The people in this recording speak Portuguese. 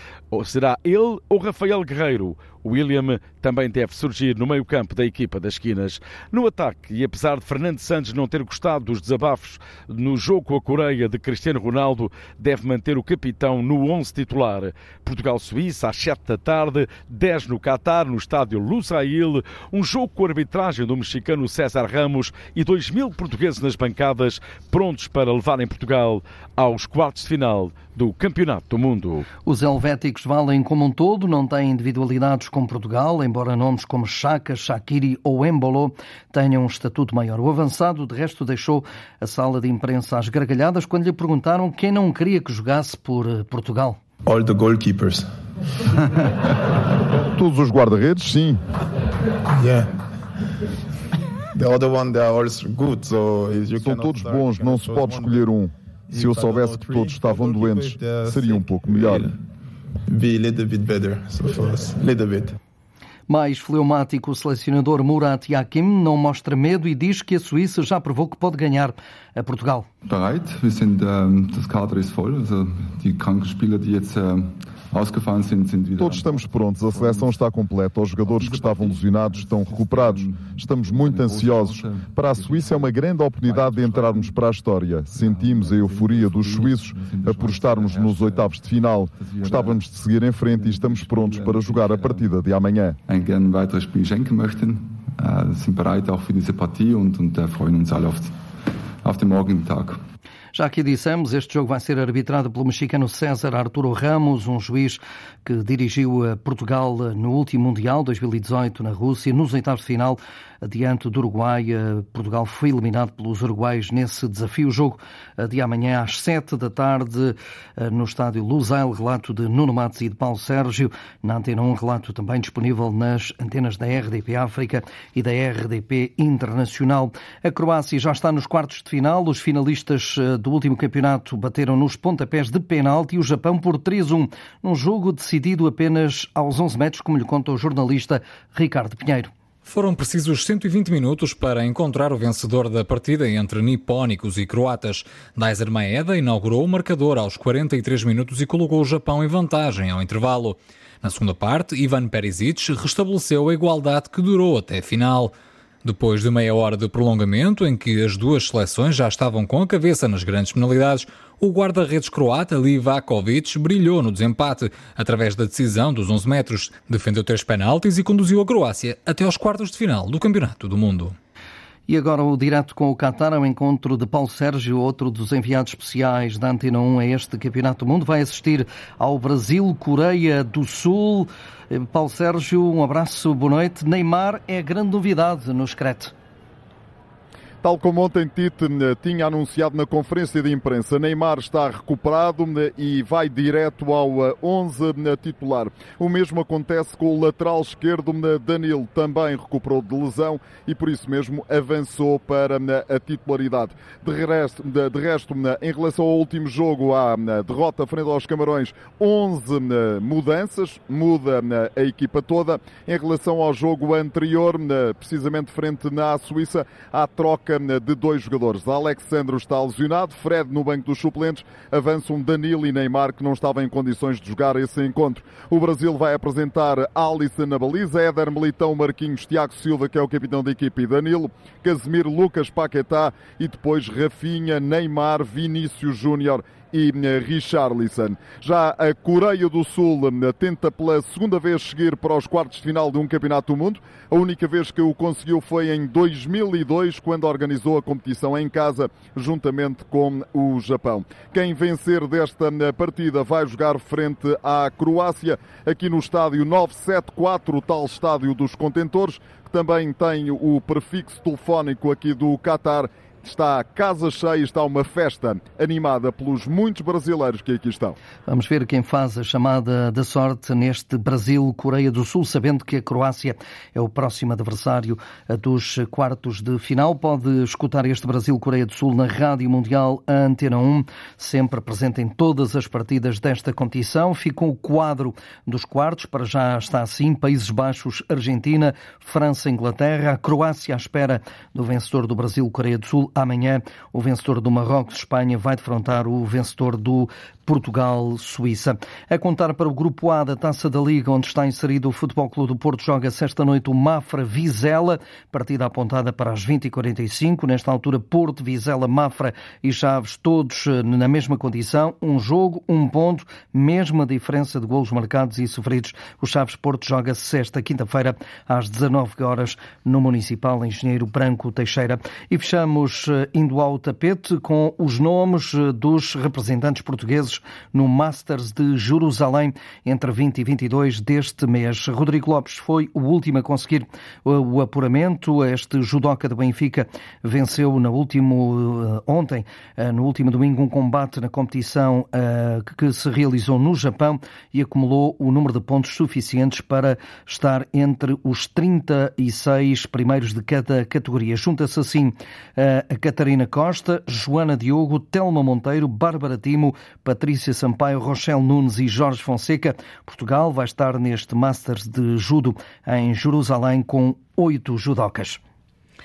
Ou será ele ou Rafael Guerreiro? William também deve surgir no meio-campo da equipa das esquinas. No ataque, e apesar de Fernando Santos não ter gostado dos desabafos no jogo com a Coreia de Cristiano Ronaldo, deve manter o capitão no 11 titular. Portugal-Suíça às 7 da tarde, 10 no Qatar, no estádio Lusail, um jogo com a arbitragem do mexicano César Ramos e 2 mil portugueses nas bancadas, prontos para levarem Portugal aos quartos de final do Campeonato do Mundo. Os helvéticos valem como um todo, não têm individualidades com Portugal, embora nomes como Chaka, Shakiri ou Embolo tenham um estatuto maior. O avançado, de resto, deixou a sala de imprensa às gargalhadas quando lhe perguntaram quem não queria que jogasse por eh, Portugal. All the goalkeepers. Todos os guarda-redes, sim. Yeah. The other one, they are all good, so you São todos bons, não se pode escolher um. Se eu soubesse que todos estavam doentes, seria um pouco melhor be a little bit better. So for us, little bit. Mais fleumático, o selecionador Murat Yakin não mostra medo e diz que a Suíça já provou que pode ganhar a Portugal. Bereit, wir sind, ähm, das Kader ist voll, also die kranken Spieler, die jetzt äh, Todos estamos prontos, a seleção está completa, os jogadores que estavam lesionados estão recuperados. Estamos muito ansiosos. Para a Suíça é uma grande oportunidade de entrarmos para a história. Sentimos a euforia dos suíços por estarmos nos oitavos de final. Gostávamos de seguir em frente e estamos prontos para jogar a partida de amanhã. Äh, sind bereit auch für diese Partie und, und äh, freuen uns alle auf, auf den morgigen Tag. Já aqui dissemos, este jogo vai ser arbitrado pelo mexicano César Arturo Ramos, um juiz que dirigiu Portugal no último Mundial 2018 na Rússia, nos oitavos de final, diante do Uruguai. Portugal foi eliminado pelos uruguaios nesse desafio. O jogo de amanhã às sete da tarde no estádio Lusail, relato de Nuno Matos e de Paulo Sérgio. Na Antena 1, relato também disponível nas antenas da RDP África e da RDP Internacional. A Croácia já está nos quartos de final. Os finalistas do último campeonato bateram nos pontapés de penalti o Japão por 3-1, num jogo decidido decidido apenas aos 11 metros, como lhe conta o jornalista Ricardo Pinheiro. Foram precisos 120 minutos para encontrar o vencedor da partida entre nipónicos e croatas. Daiser Maeda inaugurou o marcador aos 43 minutos e colocou o Japão em vantagem ao intervalo. Na segunda parte, Ivan Perisic restabeleceu a igualdade que durou até a final. Depois de meia hora de prolongamento, em que as duas seleções já estavam com a cabeça nas grandes penalidades, o guarda-redes croata Livakovic brilhou no desempate através da decisão dos 11 metros, defendeu três penaltis e conduziu a Croácia até aos quartos de final do Campeonato do Mundo. E agora o direto com o Qatar ao encontro de Paulo Sérgio, outro dos enviados especiais da Antena 1 a este Campeonato do Mundo. Vai assistir ao Brasil-Coreia do Sul. Eh, Paulo Sérgio, um abraço, boa noite. Neymar é grande novidade no Screte. Tal como ontem Tite eh, tinha anunciado na conferência de imprensa, Neymar está recuperado eh, e vai direto ao 11 eh, titular. O mesmo acontece com o lateral esquerdo Danilo, também recuperou de lesão e por isso mesmo avançou para a titularidade. De resto, de resto em relação ao último jogo, à derrota frente aos Camarões, 11 mudanças, muda a equipa toda. Em relação ao jogo anterior, precisamente frente à Suíça, há troca troca de dois jogadores. Alexandre está lesionado, Fred no banco dos suplentes, avançam Danilo e Neymar que não estavam em condições de jogar esse encontro. O Brasil vai apresentar Alisson na baliza, Éder Militão, Marquinhos, Tiago Silva, que é o capitão da equipe, e Danilo, Casemiro, Lucas Paquetá e depois Rafinha, Neymar, Vinícius Júnior e eh, Richarlison. Já a Coreia do Sul eh, tenta pela segunda vez seguir para os quartos de final de um campeonato do mundo. A única vez que o conseguiu foi em 2002, quando organizou a competição em casa, juntamente com o Japão. Quem vencer desta eh, partida vai jogar frente à Croácia, aqui no estádio 974, o tal estádio dos contentores, que também tem o prefixo telefónico aqui do Qatar Está a casa cheia, está uma festa animada pelos muitos brasileiros que aqui estão. Vamos ver quem faz a chamada da sorte neste Brasil-Coreia do Sul, sabendo que a Croácia é o próximo adversário dos quartos de final. Pode escutar este Brasil-Coreia do Sul na Rádio Mundial Antena 1, sempre presente em todas as partidas desta competição. Ficou o quadro dos quartos, para já está assim: Países Baixos, Argentina, França, Inglaterra, a Croácia à espera do vencedor do Brasil-Coreia do Sul Amanhã, o vencedor do Marrocos-Espanha vai defrontar o vencedor do Portugal-Suíça. A contar para o Grupo A da Taça da Liga, onde está inserido o Futebol Clube do Porto, joga esta noite o Mafra-Vizela, partida apontada para as 20h45. Nesta altura, Porto, Vizela, Mafra e Chaves, todos eh, na mesma condição. Um jogo, um ponto, mesma diferença de golos marcados e sofridos. O Chaves-Porto joga sexta, quinta-feira, às 19 horas no Municipal Engenheiro Branco Teixeira. E fechamos eh, indo ao tapete com os nomes eh, dos representantes portugueses no Masters de Jerusalém entre 20 e 22 deste mês. Rodrigo Lopes foi o último a conseguir eh, o apuramento. Este judoca de Benfica venceu no último ontem, no último domingo, um combate na competição que se realizou no Japão e acumulou o número de pontos suficientes para estar entre os 36 primeiros de cada categoria. Junta-se assim a Catarina Costa, Joana Diogo, Telma Monteiro, Bárbara Timo, Patrícia Sampaio, Rochelle Nunes e Jorge Fonseca. Portugal vai estar neste Masters de Judo em Jerusalém com oito judocas.